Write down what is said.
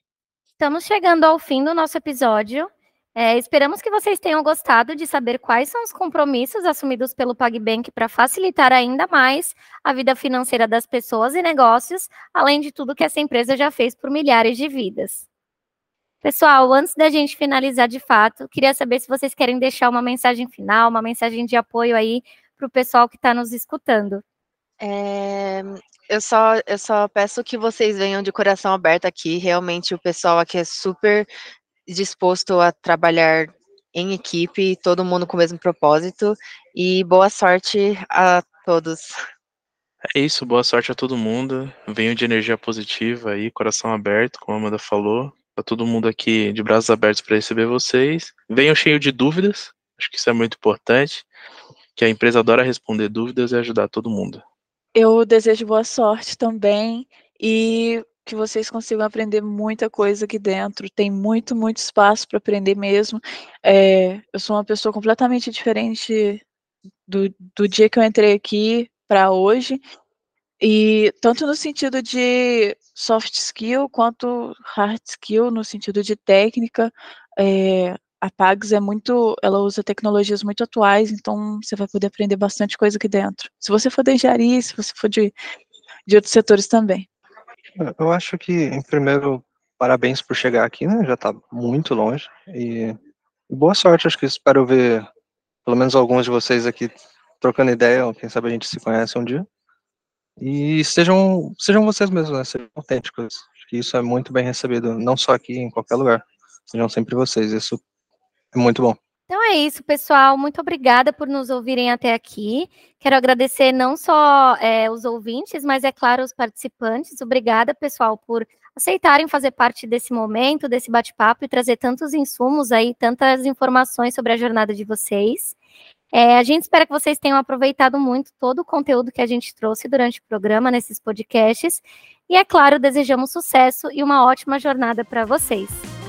Estamos chegando ao fim do nosso episódio. É, esperamos que vocês tenham gostado de saber quais são os compromissos assumidos pelo PagBank para facilitar ainda mais a vida financeira das pessoas e negócios, além de tudo que essa empresa já fez por milhares de vidas. Pessoal, antes da gente finalizar de fato, queria saber se vocês querem deixar uma mensagem final, uma mensagem de apoio aí para o pessoal que está nos escutando. É, eu só, eu só peço que vocês venham de coração aberto aqui. Realmente o pessoal aqui é super disposto a trabalhar em equipe, todo mundo com o mesmo propósito, e boa sorte a todos. É isso, boa sorte a todo mundo. Venho de energia positiva aí, coração aberto, como a Amanda falou. Tá todo mundo aqui de braços abertos para receber vocês. Venham cheio de dúvidas, acho que isso é muito importante. Que a empresa adora responder dúvidas e ajudar todo mundo. Eu desejo boa sorte também e que vocês consigam aprender muita coisa aqui dentro. Tem muito, muito espaço para aprender mesmo. É, eu sou uma pessoa completamente diferente do, do dia que eu entrei aqui para hoje. E tanto no sentido de soft skill quanto hard skill, no sentido de técnica, é, a Pags é muito, ela usa tecnologias muito atuais, então você vai poder aprender bastante coisa aqui dentro. Se você for de engenharia, se você for de, de outros setores também. Eu acho que, em primeiro, parabéns por chegar aqui, né? Já está muito longe. E boa sorte, acho que espero ver pelo menos alguns de vocês aqui trocando ideia, quem sabe a gente se conhece um dia. E sejam, sejam vocês mesmos, né? Sejam autênticos. Acho que isso é muito bem recebido, não só aqui, em qualquer lugar. Sejam sempre vocês, isso é muito bom. Então é isso, pessoal. Muito obrigada por nos ouvirem até aqui. Quero agradecer não só é, os ouvintes, mas é claro os participantes. Obrigada, pessoal, por aceitarem fazer parte desse momento, desse bate-papo e trazer tantos insumos aí, tantas informações sobre a jornada de vocês. É, a gente espera que vocês tenham aproveitado muito todo o conteúdo que a gente trouxe durante o programa, nesses podcasts. E, é claro, desejamos sucesso e uma ótima jornada para vocês.